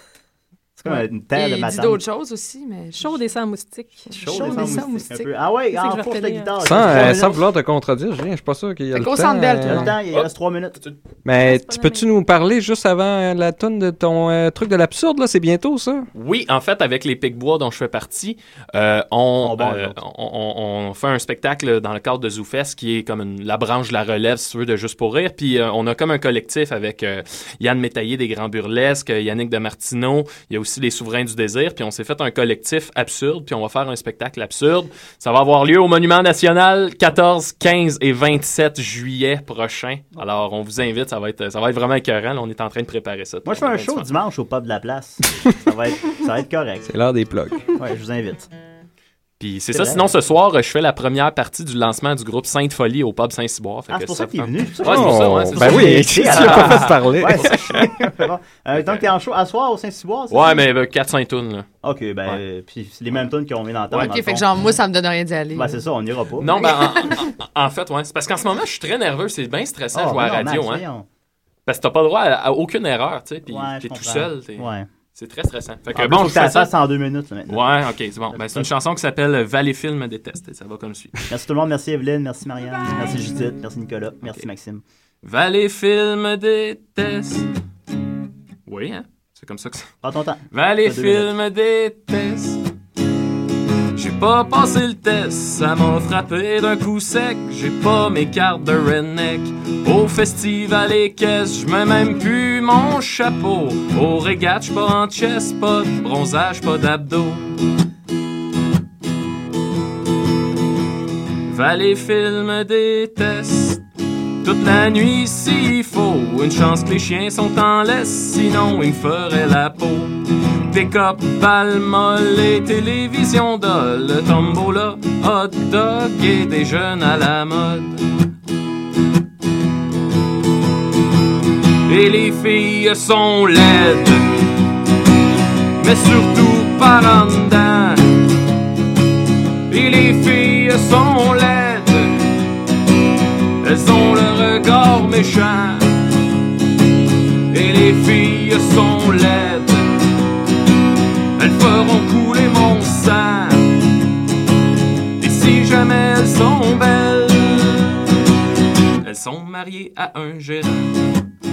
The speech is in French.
C'est comme une terre Et de il dit battantes. d'autres choses aussi, mais chaud. Chaud et sans moustiques. Chaud, Chaud, des des sans moustiques, un sans moustiques. peu. Ah ouais, C'est en que je force reconnais, la hein. guitare. Sans, Il euh, reste sans trois minutes. vouloir te contredire, Julien, je suis pas sûr qu'il y a Fait le qu'au temps. Centre Bell, tout Il y a le euh, le temps, il Oh. reste trois minutes. Mais C'est pas tu la peux-tu même. nous parler juste avant euh, la tonne de ton euh, truc de l'absurde, là? C'est bientôt, ça? Oui, en fait, avec les Picbois dont je fais partie, euh, on, Oh, bon, euh, l'autre. on- on- on fait un spectacle dans le cadre de ZooFest qui est comme une- la branche de la relève, si tu veux, de Juste pour rire. Puis euh, on a comme un collectif avec euh, Yann Métaillé des Grands Burlesques, euh, Yannick de Martineau, il y a aussi les Souverains du Désir. Puis on s'est fait un collectif absurde, puis on va faire un spectacle absurde. Ça va avoir lieu au Monument National 14, 15 et 27 juillet prochain. Alors on vous invite, ça va être, ça va être vraiment écœurant. Là, on est en train de préparer ça. Moi, je fais un show dimanche au pub de la place. ça, va être, ça va être correct. C'est l'heure des plugs. Ouais, je vous invite. Puis c'est C'est ça. vrai. Sinon, ce soir, euh, je fais la première partie du lancement du groupe Sainte-Folie au pub Saint-Cyboire. Fait Ah, c'est pour ça que vous t'es tente. venu. c'est pour ça Ouais, que- c'est pour ça, ouais, Oh, c'est ben ça. oui, tu C'est l'as alors. pas fait parler. Ouais, c'est ça. Bon. Euh, Donc, t'es en show à soir au Saint-Cybois? c'est ça? Ouais, mais euh, 4-5 tonnes, là. Ok, ben, euh, puis c'est les mêmes tunes qu'on vient d'entendre. Ok, dans fait le que fond. genre, moi, ça me donne rien d'y aller. Ben, c'est ça, on n'ira pas. Non, ben, en, en- en fait, ouais. C'est parce qu'en ce moment, je suis très nerveux. C'est bien stressant de Ah, jouer à la ben non, radio, Max, hein. voyons. Parce que t'as pas le droit à, à aucune erreur, tu sais. Puis Ouais, je t'es tout comprends. seul. t'es- Ouais. Ah, C'est très stressant. Fait que En plus, bon, faut je que t'as fais la ça. fasse en deux minutes, là, maintenant. Ouais, ok, c'est bon. Ben, c'est une chanson qui s'appelle Valley Film me déteste. Et ça va comme suit. Merci tout le monde. Merci Evelyne. Merci Marianne. Merci Judith. Merci Nicolas. Merci Maxime. Valley Film me déteste. Oui, hein? C'est comme ça que ça. Prends ton temps. Valley T'as deux Film déteste. J'ai pas passé le test, ça m'a frappé d'un coup sec. J'ai pas mes cartes de redneck. Au festival et caisses, j'mets même plus mon chapeau. Au régate, j'suis pas en chest, pas de bronzage, pas d'abdos. Valley Film déteste. Toute la nuit s'il faut, une chance que les chiens sont en laisse, sinon ils me feraient la peau. pick-up, balmol et télévision dole, tombola, hot dog et des jeunes à la mode. Et les filles sont laides, mais surtout par en dedans. Et les filles sont laides, elles ont le regard méchant. Et les filles sont laides, elles feront couler mon sang. Et si jamais elles sont belles, elles sont mariées à un gérant.